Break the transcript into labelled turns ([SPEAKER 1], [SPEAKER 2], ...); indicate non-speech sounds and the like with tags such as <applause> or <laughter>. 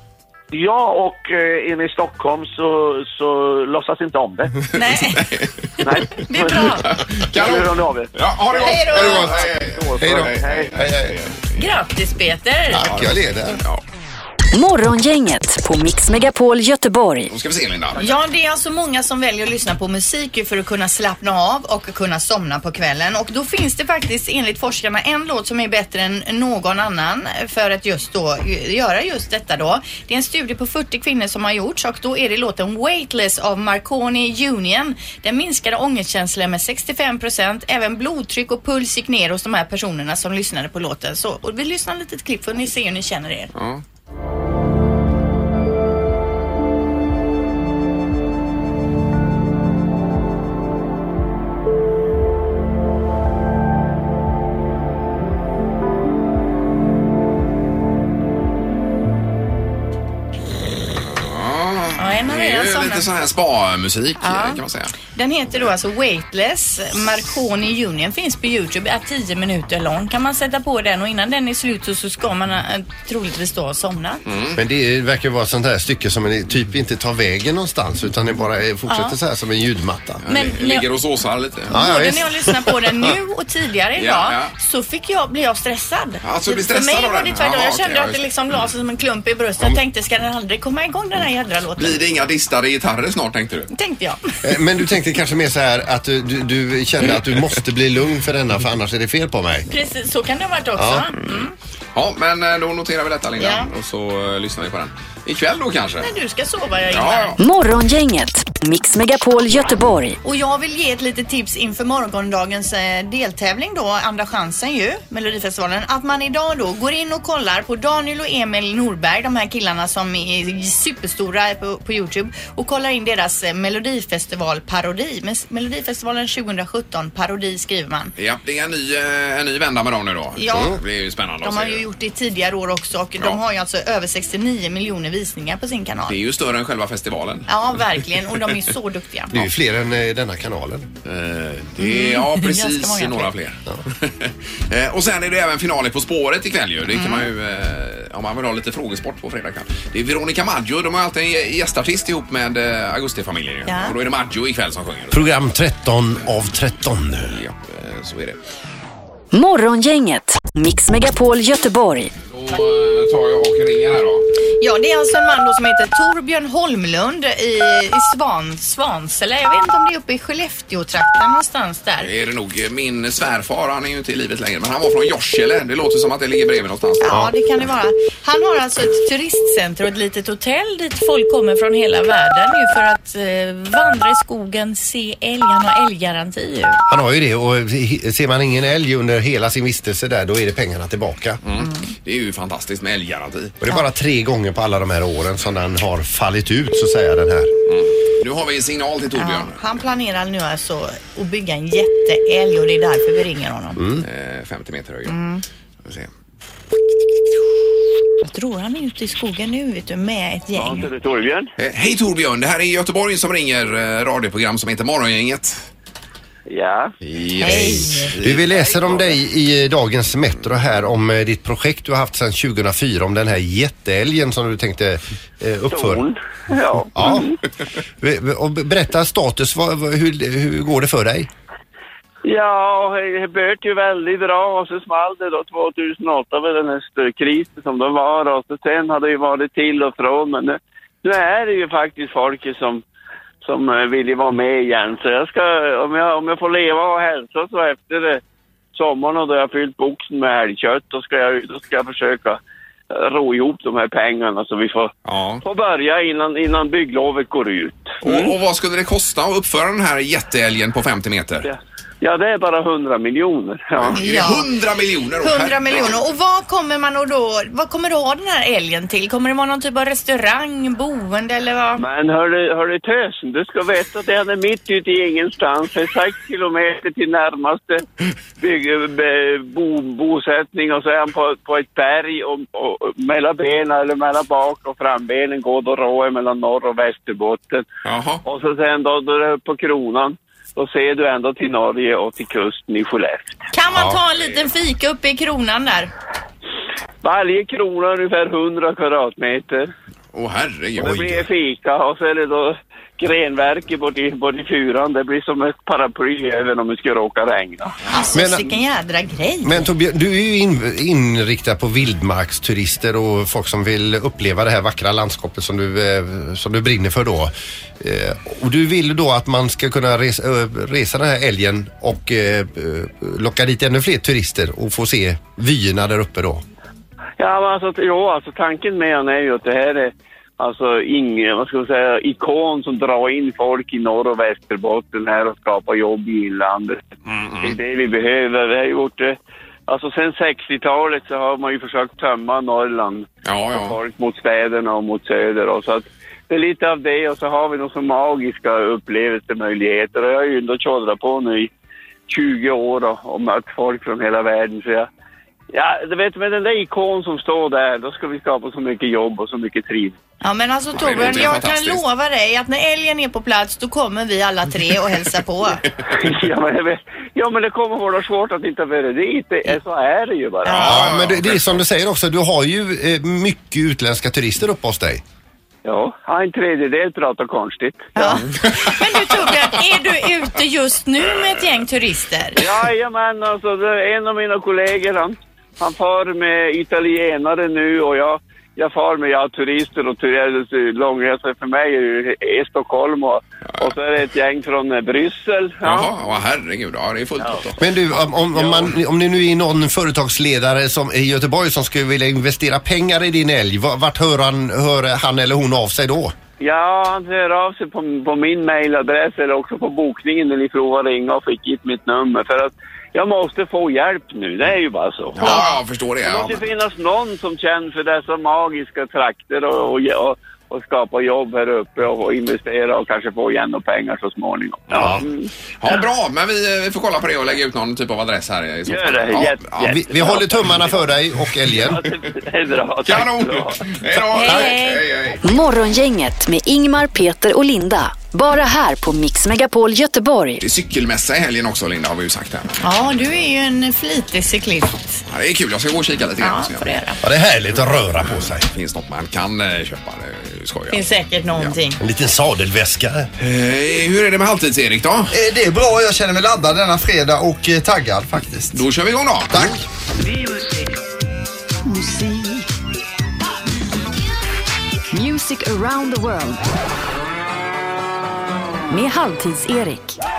[SPEAKER 1] Ja, och eh, är ni i Stockholm så, så låtsas inte om det.
[SPEAKER 2] Nej,
[SPEAKER 1] Nej.
[SPEAKER 2] det är bra.
[SPEAKER 1] <laughs> Kanon! Hör ni av er.
[SPEAKER 3] Ja, ha det gott!
[SPEAKER 2] Hej då.
[SPEAKER 3] Ha det gott. Hej,
[SPEAKER 4] Hej då.
[SPEAKER 3] hej.
[SPEAKER 4] Hej, hej.
[SPEAKER 2] Grattis Peter!
[SPEAKER 4] Tack, jag leder.
[SPEAKER 3] Ja,
[SPEAKER 5] Morgongänget på Mix Megapol Göteborg.
[SPEAKER 3] då ska vi se Linda.
[SPEAKER 2] Ja, det är alltså många som väljer att lyssna på musik ju för att kunna slappna av och kunna somna på kvällen. Och då finns det faktiskt enligt forskarna en låt som är bättre än någon annan för att just då göra just detta då. Det är en studie på 40 kvinnor som har gjorts och då är det låten Weightless av Marconi Union. Den minskade ångestkänslor med 65 procent. Även blodtryck och puls gick ner hos de här personerna som lyssnade på låten. Så, och vi lyssnar ett litet klipp får ni se hur ni känner er.
[SPEAKER 3] Ja.
[SPEAKER 2] Ja, en av
[SPEAKER 3] Det
[SPEAKER 2] er
[SPEAKER 3] är ju
[SPEAKER 2] somnar.
[SPEAKER 3] lite sån här spa-musik eh, kan man säga.
[SPEAKER 2] Den heter då alltså Weightless. Marconi Union finns på Youtube. är 10 minuter lång. Kan man sätta på den och innan den är slut så, så ska man eh, troligtvis då ha somnat.
[SPEAKER 3] Mm.
[SPEAKER 4] Men det verkar vara ett sånt här stycke som en- typ inte tar vägen någonstans utan det bara eh, fortsätter
[SPEAKER 2] Ja. Mm.
[SPEAKER 4] så här som en ljudmatta.
[SPEAKER 2] Men
[SPEAKER 3] Det
[SPEAKER 2] när-
[SPEAKER 3] Ligger och såsar lite.
[SPEAKER 4] Ja, ja,
[SPEAKER 2] Både
[SPEAKER 4] visst.
[SPEAKER 2] när jag lyssnar på den nu och tidigare idag
[SPEAKER 3] <laughs> Ja, ja.
[SPEAKER 2] så fick jag, blev jag stressad.
[SPEAKER 3] Ja, så du blir stressad
[SPEAKER 2] För mig
[SPEAKER 3] av
[SPEAKER 2] var det
[SPEAKER 3] den?
[SPEAKER 2] tvärtom.
[SPEAKER 3] Ja,
[SPEAKER 2] jag
[SPEAKER 3] okej,
[SPEAKER 2] kände
[SPEAKER 3] ja,
[SPEAKER 2] att det
[SPEAKER 3] just.
[SPEAKER 2] liksom la sig som en klump i bröstet. Jag tänkte, ska den aldrig komma igång den här jädra låten?
[SPEAKER 3] Blir det inga distade gitarrer snart tänkte du?
[SPEAKER 2] Tänkte jag. <laughs>
[SPEAKER 4] Eh, Men du tänkte kanske mer så här att du, du, du kände att du måste bli lugn för denna för annars är det fel på mig.
[SPEAKER 2] Precis, så kan det ha varit också.
[SPEAKER 4] Ja.
[SPEAKER 2] Mm.
[SPEAKER 3] Ja, men eh, då noterar vi detta Linda
[SPEAKER 2] Ja.
[SPEAKER 3] och så eh, lyssnar vi på den. Ikväll då kanske?
[SPEAKER 2] Men du ska sova, jag
[SPEAKER 3] Ja,
[SPEAKER 2] gillar.
[SPEAKER 3] ja.
[SPEAKER 5] Morgongänget, Mix Megapol Göteborg.
[SPEAKER 2] Och jag vill ge ett litet tips inför morgondagens eh, deltävling då, Andra chansen ju, Melodifestivalen. Att man idag då går in och kollar på Daniel och Emil Norberg, de här killarna som är superstora på, på Youtube och kollar in deras eh, Melodifestivalparodi. Men s- Melodifestivalen 2017, parodi skriver man.
[SPEAKER 3] Ja, det är en ny, eh, en ny vända med dem nu då.
[SPEAKER 2] Ja.
[SPEAKER 3] Det blir ju spännande
[SPEAKER 2] De
[SPEAKER 3] att se.
[SPEAKER 2] har ju gjort det tidigare år också och
[SPEAKER 3] Ja.
[SPEAKER 2] de har ju alltså över 69 miljoner visningar på sin kanal.
[SPEAKER 3] Det är ju större än själva festivalen.
[SPEAKER 2] Ja, verkligen. Och de är så <laughs> duktiga.
[SPEAKER 4] Det är ju fler än eh, denna kanalen.
[SPEAKER 3] Eh, Det är, ja,
[SPEAKER 2] Mm,
[SPEAKER 3] precis.
[SPEAKER 2] ganska många
[SPEAKER 3] några fler. <laughs> Eh, och sen är det även final i På spåret ikväll ju. Det kan man ju,
[SPEAKER 2] Mm.
[SPEAKER 3] eh, om man vill ha lite frågesport på fredag kväll. Det är Veronica Maggio. De har alltid en gä- gästartist ihop med eh, Augustifamiljen ju.
[SPEAKER 2] Ja.
[SPEAKER 3] Och då är det Maggio ikväll som sjunger.
[SPEAKER 4] Program 13 av 13.
[SPEAKER 3] Ja, eh, så är det.
[SPEAKER 5] Morgongänget, Mix Megapol Göteborg.
[SPEAKER 3] Då eh, tar jag och ringer här då.
[SPEAKER 2] Ja, det är alltså en man då som heter Torbjörn Holmlund i, i Svan, Svansele. Jag vet inte om det är uppe i Skellefteå-trakten någonstans där.
[SPEAKER 3] Det är det nog. eh, Min svärfar, han är ju inte i livet längre, men han var från Jorsele. Det låter som att det ligger bredvid någonstans.
[SPEAKER 2] Ja, det kan det vara. Han har alltså ett turistcenter och ett litet hotell dit folk kommer från hela världen ju för att eh, vandra i skogen, se älg. Han har älggaranti ju.
[SPEAKER 4] Han har ju det och he- ser man ingen älg under hela sin vistelse där då är det pengarna tillbaka.
[SPEAKER 3] Det är ju fantastiskt med älggaranti.
[SPEAKER 4] Och det är bara tre gånger på alla de här åren som den har fallit ut så att säga den här.
[SPEAKER 3] Nu har vi en signal till
[SPEAKER 2] Ja,
[SPEAKER 3] Torbjörn.
[SPEAKER 2] han planerar nu alltså att bygga en jätteälg och det är därför vi ringer honom.
[SPEAKER 1] Mm.
[SPEAKER 3] Eh, 50 meter högre.
[SPEAKER 2] Mm.
[SPEAKER 3] Ska vi se.
[SPEAKER 2] Jag tror han är ute i skogen nu vet du, med ett
[SPEAKER 1] Ja,
[SPEAKER 2] gäng.
[SPEAKER 1] så det är Torbjörn.
[SPEAKER 3] Eh, Hej Torbjörn, det här är Göteborg som ringer eh, radioprogram som heter Morgongänget.
[SPEAKER 6] Ja.
[SPEAKER 4] Du, vi läser om dig i dagens Metro här om eh, ditt projekt du har haft sedan 2004 om den här jätteälgen som du tänkte eh, uppföra.
[SPEAKER 6] Ja.
[SPEAKER 4] ja. Be- be- och be- Berätta status, vad, vad, hur, hur går det för dig?
[SPEAKER 6] Ja, det började ju väldigt bra och så small det då 2008 med den här krisen som det var och så sen har det ju varit till och från men nu, nu är det ju faktiskt folk som, som eh, vill ju vara med igen så jag ska, om jag, om jag får leva och hälsa så efter eh, sommaren och då jag fyllt boxen med älgkött då ska jag, då ska jag försöka eh, ro ihop de här pengarna så vi får, får börja innan, innan bygglovet går ut.
[SPEAKER 3] Och, och vad skulle det kosta att uppföra den här jätteälgen på 50 meter?
[SPEAKER 6] Ja, det är bara 100 miljoner. Ja.
[SPEAKER 3] Är det 100 miljoner? då?
[SPEAKER 2] 100 miljoner. Och vad kommer man att då, vad kommer du ha den här älgen till? Kommer det vara någon typ av restaurang, boende eller vad?
[SPEAKER 6] Men hörru, hörru tösen, du ska veta att den är mitt ute i ingenstans. Det är sex kilometer till närmaste bygge, be, bo, bosättning och så är han på, på ett berg och, och, och mellan benen, eller mellan bak och frambenen går då rå mellan norr och västerbotten. Och så sen då, då är det på kronan, då ser du ända till Norge och till kusten i Skellefteå.
[SPEAKER 2] Kan man
[SPEAKER 6] Ja.
[SPEAKER 2] ta en liten fika uppe i kronan där?
[SPEAKER 6] Varje krona är ungefär 100 kvadratmeter.
[SPEAKER 3] Åh herregud.
[SPEAKER 6] Och det blir fika och så är det då grenverket bort i, bort i fyran. Det blir som ett paraply även om det skulle råka regna.
[SPEAKER 2] Alltså
[SPEAKER 4] Men-
[SPEAKER 2] vilken jädra grej.
[SPEAKER 4] Men Tobias, du är ju in, inriktad på vildmarksturister och folk som vill uppleva det här vackra landskapet som du, eh, som du brinner för då. Eh, och du vill då att man ska kunna resa, ö, resa den här älgen och eh, eh, locka dit ännu fler turister och få se vyerna där uppe då.
[SPEAKER 6] Ja, men alltså, t- jo, alltså tanken med den är ju att det här är alltså ingen, vad ska man säga, ikon som drar in folk i norr och västerbotten här och skapar jobb i inlandet. Det är det vi behöver. Vi har gjort det. Alltså sen 60-talet så har man ju försökt tömma Norrland.
[SPEAKER 3] Ja,
[SPEAKER 6] ja. Folk mot städerna och mot söder. Och så att det är lite av det och så har vi de så magiska upplevelsemöjligheter. Och jag har ju ändå tjodrat på nu i 20 år och, och mött folk från hela världen. Så jag, ja, du vet med den där ikon som står där, då ska vi skapa så mycket jobb och så mycket trivsel.
[SPEAKER 2] Ja men alltså
[SPEAKER 6] det låter
[SPEAKER 2] Torbjörn,
[SPEAKER 6] ju
[SPEAKER 2] jag kan
[SPEAKER 6] fantastiskt.
[SPEAKER 2] lova dig att när älgen är på plats då kommer vi alla tre och hälsa på.
[SPEAKER 6] <laughs> ja, men, jag vet- ja, men det kommer vara svårt att inte vara dit. Det, är- så är det ju bara.
[SPEAKER 4] Ja, men det, det är som du säger också, du har ju eh, mycket utländska turister uppe hos dig.
[SPEAKER 6] Ja, en tredjedel pratar konstigt.
[SPEAKER 2] Men du Torbjörn, är du ute just nu med ett gäng turister?
[SPEAKER 6] Jajamän, alltså det är en av mina kollegor han, han far med italienare nu och jag, jag far med ja, turister och turister, långresor för mig är ju är Stockholm och, och så är det ett gäng från eh, Bryssel. Ja.
[SPEAKER 3] Jaha, åh, herregud. Ja, det är fullt upp då.
[SPEAKER 4] Men du, om, om, om, man, om det nu är någon företagsledare som, i Göteborg som skulle vilja investera pengar i din älg, va- vart hör han, hör han eller hon av sig då?
[SPEAKER 6] Ja, han hör av sig på, på min mailadress eller också på bokningen när ni provade ringa och fick hit mitt nummer. För att jag måste få hjälp nu, det är ju bara så.
[SPEAKER 3] Ja, jag förstår det.
[SPEAKER 6] Det
[SPEAKER 3] Ja,
[SPEAKER 6] måste finnas någon som känner för dessa magiska trakter och, och, och, och skapa jobb här uppe och, och investera och kanske få igen några pengar så småningom.
[SPEAKER 3] Ja.
[SPEAKER 6] Mm.
[SPEAKER 3] ja bra. Men vi, eh, vi får kolla på det och lägga ut någon typ av adress här. i så
[SPEAKER 6] Gör
[SPEAKER 3] fall.
[SPEAKER 6] det.
[SPEAKER 3] Ja,
[SPEAKER 6] Jätte-
[SPEAKER 3] ja.
[SPEAKER 4] Vi, vi håller tummarna för dig och älgen.
[SPEAKER 6] <laughs> Det är bra.
[SPEAKER 3] Kanon! Hej då!
[SPEAKER 5] Morgongänget med Ingmar, Peter och Linda. Bara här på Mix Megapol Göteborg.
[SPEAKER 3] Det är cykelmässa i helgen också, Linda, har vi ju sagt här.
[SPEAKER 2] Ja, du är ju en flitig cyklist.
[SPEAKER 3] Ja, det är kul. Jag ska gå och kika lite grann.
[SPEAKER 2] Ja, får det göra.
[SPEAKER 4] Ja, det är härligt att röra på sig.
[SPEAKER 3] finns något man kan eh, köpa. Det är ju skoj.
[SPEAKER 2] Finns säkert någonting.
[SPEAKER 4] En liten sadelväska.
[SPEAKER 3] hur är det med halvtids-Erik då?
[SPEAKER 7] Eh, Det är bra, jag känner mig laddad denna fredag och eh, taggad faktiskt.
[SPEAKER 3] Då kör vi igång då.
[SPEAKER 7] Tack.
[SPEAKER 5] Music around the world. Med Halvtids-Erik.